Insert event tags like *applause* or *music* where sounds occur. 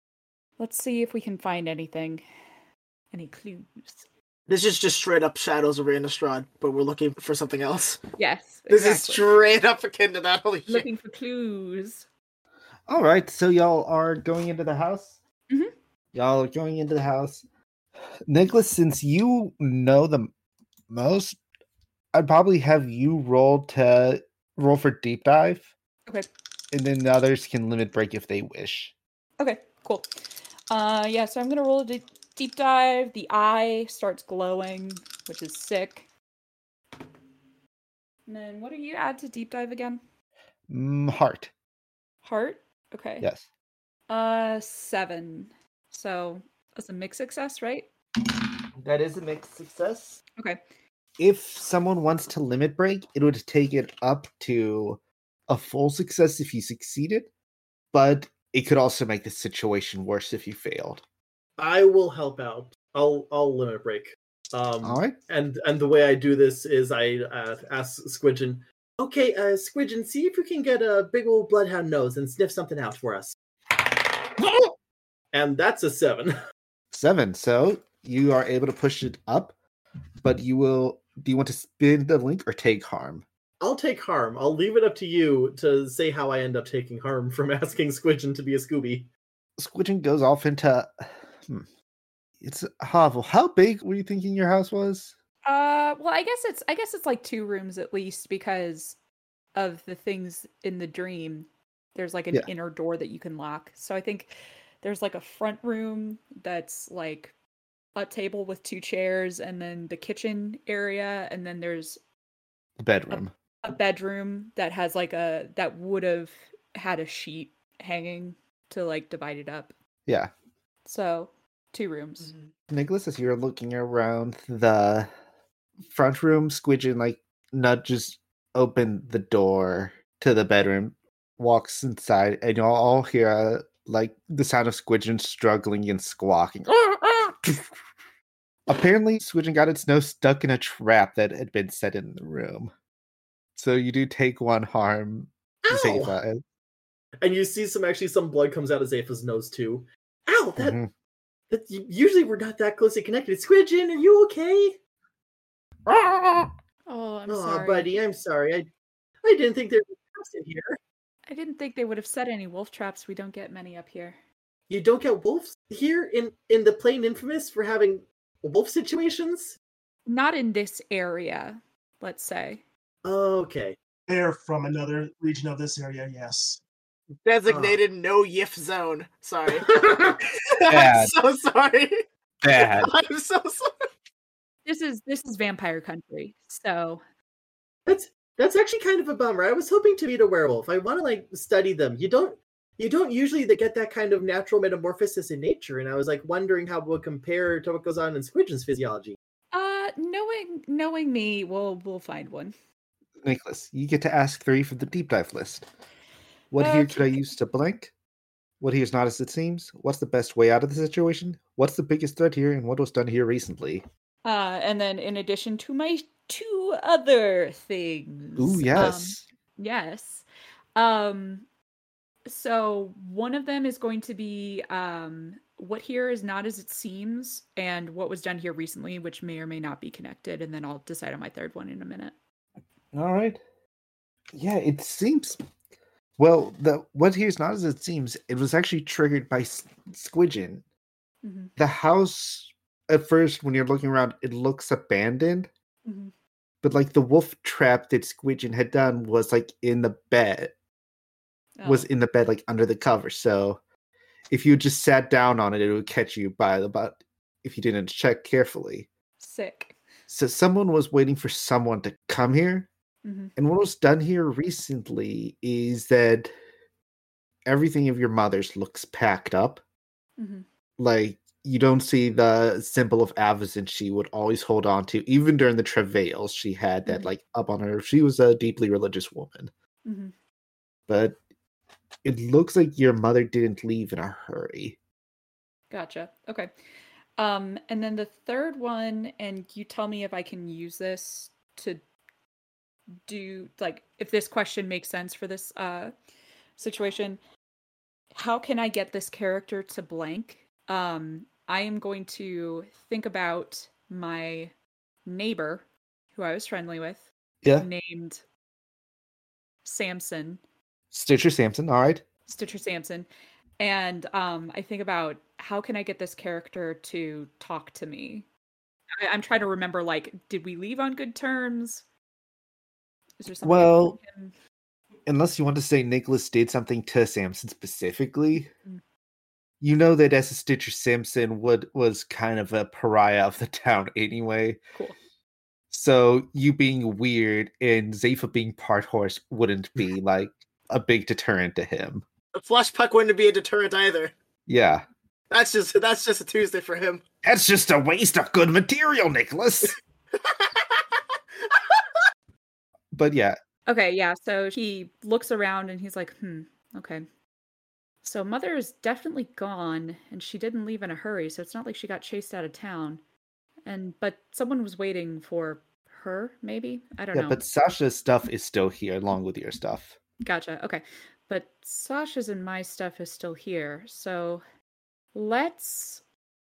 Let's see if we can find anything, any clues. This is just straight up shadows of Innistrad, but we're looking for something else. Yes, This is straight up akin to that. Holy shit. *laughs* Looking for clues. All right, so y'all are going into the house. Mhm. Y'all are going into the house. Nicholas, since you know the m- most, I'd probably have you roll to roll for deep dive, Okay. and then the others can limit break if they wish. Okay, cool. Uh, yeah, so I'm gonna roll a de- deep dive. The eye starts glowing, which is sick. And then what do you add to deep dive again? Mm, heart, Heart. Okay. yes. Uh, seven. So that's a mixed success, right? That is a mixed success. Okay. If someone wants to limit break, it would take it up to a full success if you succeeded, but it could also make the situation worse if you failed. I will help out. I'll I'll limit break. Um, All right. and and the way I do this is I uh, ask Squidgen, okay, uh, Squidgen, see if you can get a big old bloodhound nose and sniff something out for *laughs* us. And that's a seven. Seven. So you are able to push it up, but you will. Do you want to spin the link or take harm? I'll take harm. I'll leave it up to you to say how I end up taking harm *laughs* from asking Squidgen to be a Scooby. Squidgen goes off into. Hmm. It's Havel. How big were you thinking your house was? Uh, well, I guess it's I guess it's like two rooms at least because of the things in the dream. There's like an Yeah. inner door that you can lock. So I think there's like a front room that's like a table with two chairs and then the kitchen area and then there's The bedroom. a bedroom that has like a that would have had a sheet hanging to like divide it up. Yeah. So two rooms. Nicholas, as you're looking around the front room, Squidgen like nudges open the door to the bedroom, walks inside, and y'all all hear uh, like the sound of Squidgen struggling and squawking. *laughs* Apparently, Squidgen got its nose stuck in a trap that had been set in the room. So you do take one harm, Ow! Zephyr. And you see some actually some blood comes out of Zepha's nose too. Ow! That, Mhm. that usually we're not that closely connected. Squidgen, are you okay? Oh, I'm Aw, sorry. buddy, I'm sorry. I I didn't think there'd be wolves in here. I didn't think they would have set any wolf traps. We don't get many up here. You don't get wolves here in in the plane infamous for having wolf situations. Not in this area, let's say. Okay, They're from another region of this area. Yes. Designated no yif zone. Sorry. I *laughs* I'm Bad. so sorry. bad. *laughs* I'm so sorry. This is this is vampire country. So That's that's actually kind of a bummer. I was hoping to meet a werewolf. I want to like study them. You don't you don't usually th- get that kind of natural metamorphosis in nature, and I was like wondering how it would compare to what goes on in Squidgeon's physiology. uh knowing knowing me, we'll we'll find one. *laughs* Nicholas, you get to ask three from the deep dive list. What here could I Okay. use to blank? What here is not as it seems? What's the best way out of the situation? What's the biggest threat here? And what was done here recently? Uh and then in addition to my two other things. Ooh, um, yes. Yes. Um so one of them is going to be um what here is not as it seems and what was done here recently which may or may not be connected and then I'll decide on my third one in a minute. All right. Yeah, it seems. Well, the what here is not as it seems. It was actually triggered by S- Squidgen. Mm-hmm. The house at first, when you're looking around, it looks abandoned. Mhm. But like the wolf trap that Squidgen had done was like in the bed, was Oh. Um, in the bed like under the cover. So if you just sat down on it, it would catch you by the butt if you didn't check carefully. sick. So someone was waiting for someone to come here. hmm And what was done here recently is that everything of your mother's looks packed up. hmm Like you don't see the symbol of Avison she would always hold on to, even during the travails she had that Mhm. like up on her. She was a deeply religious woman, hmm but it looks like your mother didn't leave in a hurry. Gotcha. Okay. Um, and then the third one, and you tell me if I can use this to do like if this question makes sense for this uh situation. How can I get this character to blank? Um, I am going to think about my neighbor who I was friendly with, Yeah, named Samson. Stitcher Sampson. All right. Stitcher Sampson. And um, I think about how can I get this character to talk to me? I, I'm trying to remember like, did we leave on good terms? Is there something I can Well, give him? unless you want to say Nicholas did something to Samson specifically, Mm. you know that as a Stitcher Samson would was kind of a pariah of the town anyway. cool. So you being weird and Zephyr being part horse wouldn't *laughs* be like a big deterrent to him. The flush puck wouldn't be a deterrent either. Yeah. That's just that's just a Tuesday for him. That's just a waste of good *laughs* material, Nicholas. but yeah, Okay, yeah. So he looks around and he's like, hmm, okay. So mother is definitely gone and she didn't leave in a hurry, so it's not like she got chased out of town. And but someone was waiting for her, maybe? I don't yeah, know. but Sasha's stuff is still here along with your stuff. Gotcha. Okay. But Sasha's and my stuff is still here. So let's.